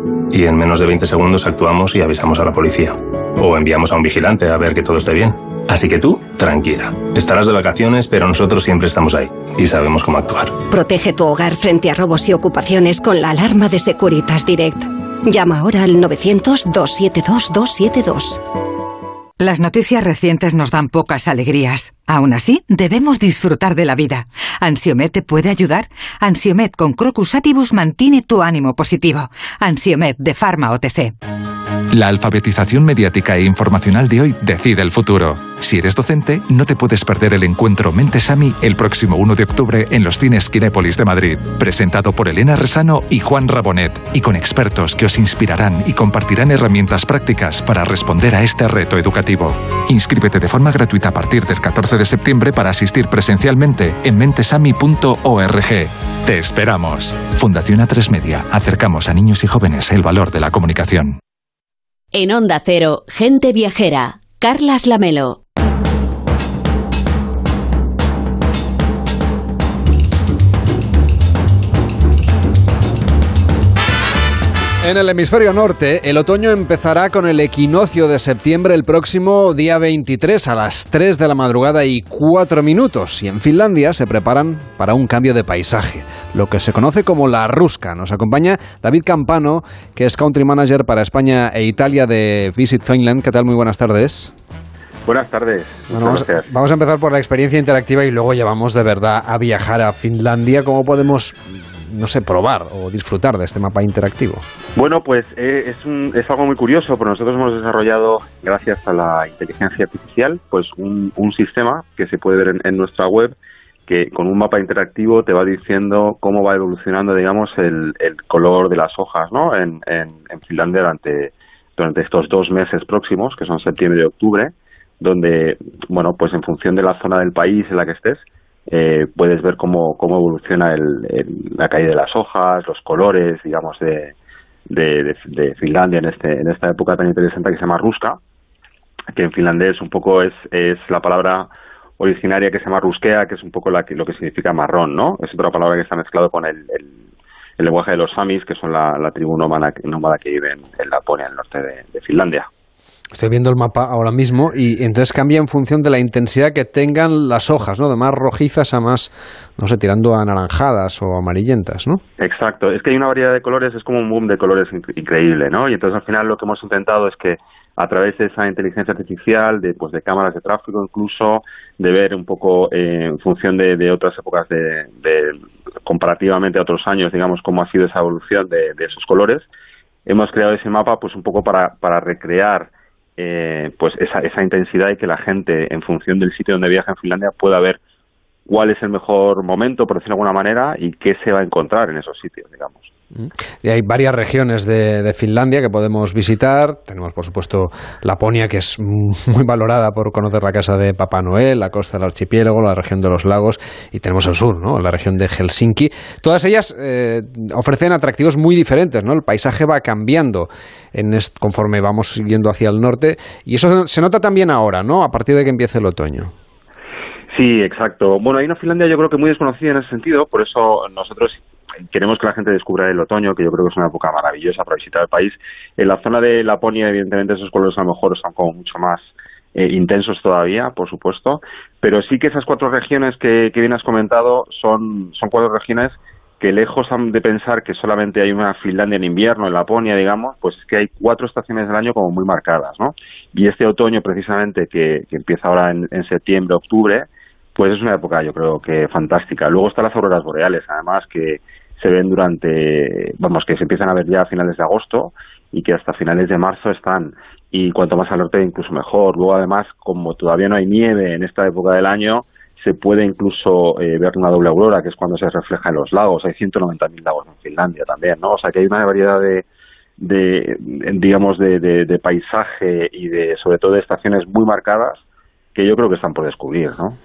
Y en menos de 20 segundos actuamos y avisamos a la policía. O enviamos a un vigilante a ver que todo esté bien. Así que tú, tranquila. Estarás de vacaciones, pero nosotros siempre estamos ahí y sabemos cómo actuar. Protege tu hogar frente a robos y ocupaciones con la alarma de Securitas Direct. Llama ahora al 900-272-272. Las noticias recientes nos dan pocas alegrías. Aún así, debemos disfrutar de la vida. ¿Ansiomet te puede ayudar? Ansiomet con Crocus Atibus mantiene tu ánimo positivo. Ansiomet de Pharma OTC. La alfabetización mediática e informacional de hoy decide el futuro. Si eres docente, no te puedes perder el encuentro Mentesami el próximo 1 de octubre en los cines Kinépolis de Madrid, presentado por Elena Resano y Juan Rabonet, y con expertos que os inspirarán y compartirán herramientas prácticas para responder a este reto educativo. Inscríbete de forma gratuita a partir del 14 de septiembre para asistir presencialmente en mentesami.org. Te esperamos. Fundación A3 Media. Acercamos a niños y jóvenes el valor de la comunicación. En Onda Cero, Gente Viajera, Carlas Lamelo. En el hemisferio norte, el otoño empezará con el equinoccio de septiembre el próximo día 23 a las 3 de la madrugada y 4 minutos. Y en Finlandia se preparan para un cambio de paisaje, lo que se conoce como la rusca. Nos acompaña David Campano, que es country manager para España e Italia de Visit Finland. ¿Qué tal? Muy buenas tardes. Buenas tardes. vamos, vamos, a empezar por la experiencia interactiva y luego llevamos de verdad a viajar a Finlandia. ¿Cómo podemos no sé, probar o disfrutar de este mapa interactivo? Bueno, pues eh, es, un, es algo muy curioso, porque nosotros hemos desarrollado, gracias a la inteligencia artificial, pues un, un sistema que se puede ver en, nuestra web que con un mapa interactivo te va diciendo cómo va evolucionando, digamos, el, el color de las hojas, ¿no? En, en, en Finlandia durante, durante estos dos meses próximos, que son septiembre y octubre, donde, bueno, pues en función de la zona del país en la que estés, eh, puedes ver cómo, cómo evoluciona la caída de las hojas, los colores, digamos, de, de, Finlandia en, este, en esta época tan interesante que se llama Ruska, que en finlandés un poco es, es la palabra originaria que se llama ruskea, que es un poco la, lo que significa marrón, ¿no? Es otra palabra que está mezclado con el, el, lenguaje de los samis, que son la, tribu nómada, que vive en, en Laponia, en el norte de Finlandia. Estoy viendo el mapa ahora mismo y entonces cambia en función de la intensidad que tengan las hojas, ¿no? De más rojizas a más, no sé, tirando a anaranjadas o amarillentas, ¿no? Exacto. Es que hay una variedad de colores, es como un boom de colores increíble, ¿no? Y entonces al final lo que hemos intentado es que a través de esa inteligencia artificial, de, pues, de cámaras de tráfico incluso, de ver un poco eh, en función de, otras épocas de, comparativamente a otros años, digamos, cómo ha sido esa evolución de, esos colores, hemos creado ese mapa pues un poco para, para recrear eh, pues esa, esa intensidad y que la gente, en función del sitio donde viaja en Finlandia, pueda ver cuál es el mejor momento, por decirlo de alguna manera, y qué se va a encontrar en esos sitios, digamos. Y hay varias regiones de, Finlandia que podemos visitar. Tenemos, por supuesto, Laponia, que es muy valorada por conocer la casa de Papá Noel, la costa del archipiélago, la región de los lagos, y tenemos el sur, ¿no? la región de Helsinki. Todas ellas eh, ofrecen atractivos muy diferentes. ¿no? El paisaje va cambiando en conforme vamos siguiendo hacia el norte, y eso se nota también ahora, ¿no? a partir de que empiece el otoño. Sí, exacto. Bueno, hay una Finlandia yo creo que muy desconocida en ese sentido, por eso nosotros queremos que la gente descubra el otoño, que yo creo que es una época maravillosa para visitar el país. En la zona de Laponia, evidentemente, esos colores a lo mejor están como mucho más eh, intensos todavía, por supuesto, pero sí que esas cuatro regiones que, que bien has comentado son, son cuatro regiones que lejos de pensar que solamente hay una Finlandia en invierno, en Laponia, digamos, pues es que hay cuatro estaciones del año como muy marcadas, ¿no? Y este otoño, precisamente, que, empieza ahora en, en septiembre, octubre, pues es una época, yo creo que fantástica. Luego están las auroras boreales, además, que, se ven durante, vamos, que se empiezan a ver ya a finales de agosto y que hasta finales de marzo están. Y cuanto más al norte, incluso mejor. Luego, además, como todavía no hay nieve en esta época del año, se puede incluso eh, ver una doble aurora, que es cuando se refleja en los lagos. Hay 190.000 lagos en Finlandia también, ¿no? O sea que hay una variedad de, de digamos, de, de paisaje y de, sobre todo, de estaciones muy marcadas que yo creo que están por descubrir, ¿no?